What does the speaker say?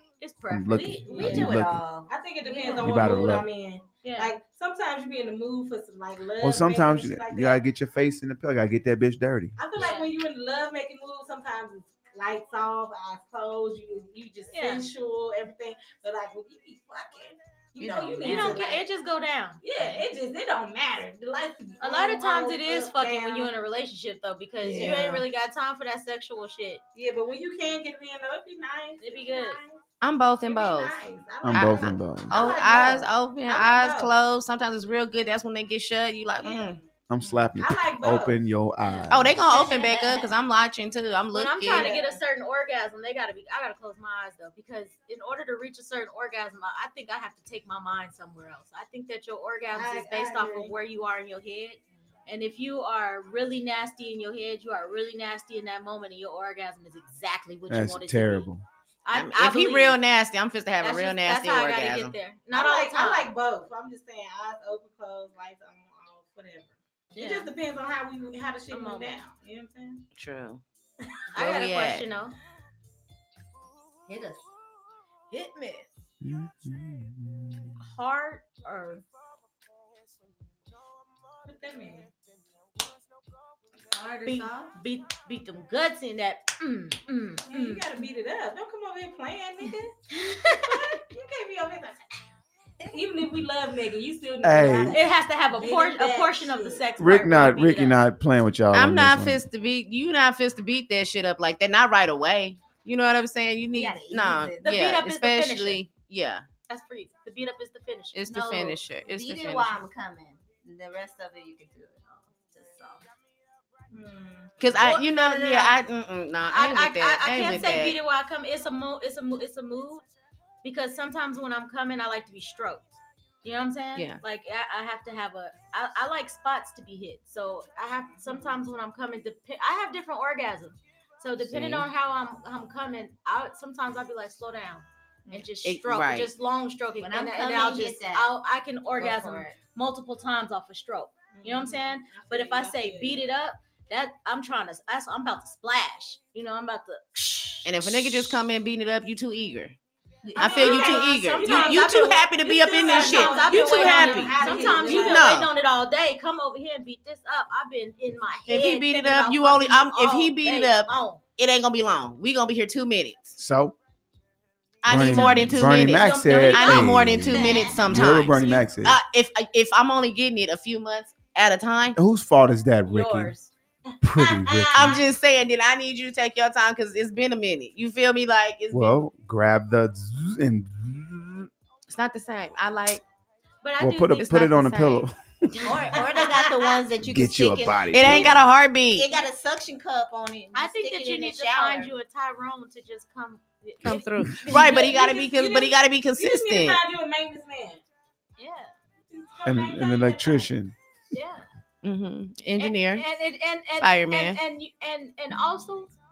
It's I'm preference. looking. We Are do you it looking? all. I think it You depends don't- on You what better mood look. I'm in. Yeah. Like sometimes you be in the mood for some like love. Well, sometimes making and you, shit like you that. gotta get your face in the pillow. Gotta get that bitch dirty. I feel like when you in the love making mood, sometimes it's lights off, eyes closed, you you just Yeah. sensual, everything. But like when you be fucking, you, You know don't- you need You don't to, get like- it. Just go down. Yeah, it just it don't matter. The lights be A lot on, of times off, it is up, fucking when down. you're in a relationship though, because you Yeah. ain't really got time for that sexual shit. Yeah, but when you can get it in, though, it'd be nice. It'd be good. nice. I'm both It'd and be both. nice. I I'm like- both I- and both. I Oh, like eyes both. open, like eyes both. closed. Sometimes it's real good. That's when they get shut. You like, Yeah. mm. I'm slapping. it. I like both. Open your eyes. oh, they gonna open back up because I'm watching too. I'm When looking. I'm trying to get a certain orgasm, they gotta be. I gotta close my eyes though, because in order to reach a certain orgasm, I, I think I have to take my mind somewhere else. I think that your orgasm I- is based I off agree. of where you are in your head, and if you are really nasty in your head, you are really nasty in that moment, and your orgasm is exactly what you That's want it terrible. to be. I'm- I, I if he believe. real nasty, I'm supposed to have That's a real just- nasty that's how I gotta orgasm. get there. Not I all like the time. I like both. I'm just saying eyes open, closed, lights on, off, whatever. Yeah. It just depends on how we how the shit Come on. went down. You know what I'm saying? True. I Where got a we at? question though. Hit us. Hit me. Hard or What that mean? beat, beat beat them guts in that. Mm, mm, Man, you mm. gotta beat it up. Don't come over here playing, nigga. What? you can't be over here. Like, even if we love nigga, you still need Hey. to It has to have a Beat portion a that portion of the shit. sex. Rick part, not beat it Ricky up. not playing with y'all. I'm on this not one. fist to beat you. Not fist to beat that shit up like that. Not right away. You know what I'm saying? You need gotta ease no. it. The beat Yeah, up is the finisher. especially yeah. That's free. The beat up is the finish. It's No, the finisher. It's the Beat finisher. it while I'm coming. The rest of it you can do it all. Just so. Cause I, Well, you know, no, no, yeah, I, mm-mm, nah, I, I, ain't I, with that. I, I ain't can't with say that. beat it while I come. It's a mo. It's a mo. It's a mood. Because sometimes when I'm coming, I like to be stroked. You know what I'm saying? Yeah. Like I, I have to have a. I, I like spots to be hit. So I have sometimes when I'm coming, dep- I have different orgasms. So depending See? on how I'm I'm coming, I sometimes I'll be like slow down and just It- stroke, right. just long stroking, When and, I'm and I'll coming, hit just that. I'll I can Go orgasm for it. Mm-hmm. multiple times off a stroke. You know what I'm saying? But if I say beat it up, that I'm trying to, that's, I'm about to splash. You know, I'm about to. And if a nigga just come in beating it up, you too eager. I I mean, feel you too sometimes- eager. You, sometimes you I've too been- happy to be up in this shit. sometimes I've You been too waiting on happy. him. I- Sometimes you've been No. waiting on it all day. Come over here and beat this up. I've been in my head. If he beat it thinking up, about you only- fucking I'm- if he all beat it day up, long. It ain't gonna be long. We gonna be here two minutes. So I need Bernie- more than two Bernie minutes. Mac Don't- said, don't- I need more than "Hey, two minutes you heard what sometimes. Bernie Mac said. Uh, if if I'm only getting it a few months at a time, Whose fault is that, Ricky? Yours. Pretty Ricky. I'm just saying that I need you to take your time because it's been a minute. You feel me? Like it's, well, grab the zzz and zzz. it's not the same. I like But I well, do put a think- it's put not it on the a pillow. Or, or they got the ones that you can Get you stick a in- body. it ain't got a heartbeat. It got a suction cup on it. I think that you need to find you a Tyrone to just come. Come through. Right, but he You gotta be just- cons- you but he just- gotta be You just need to consistent. find you a maintenance man. Yeah, and an electrician. yeah. hmm Engineer. And and and, and, Fireman. and and you- and and also,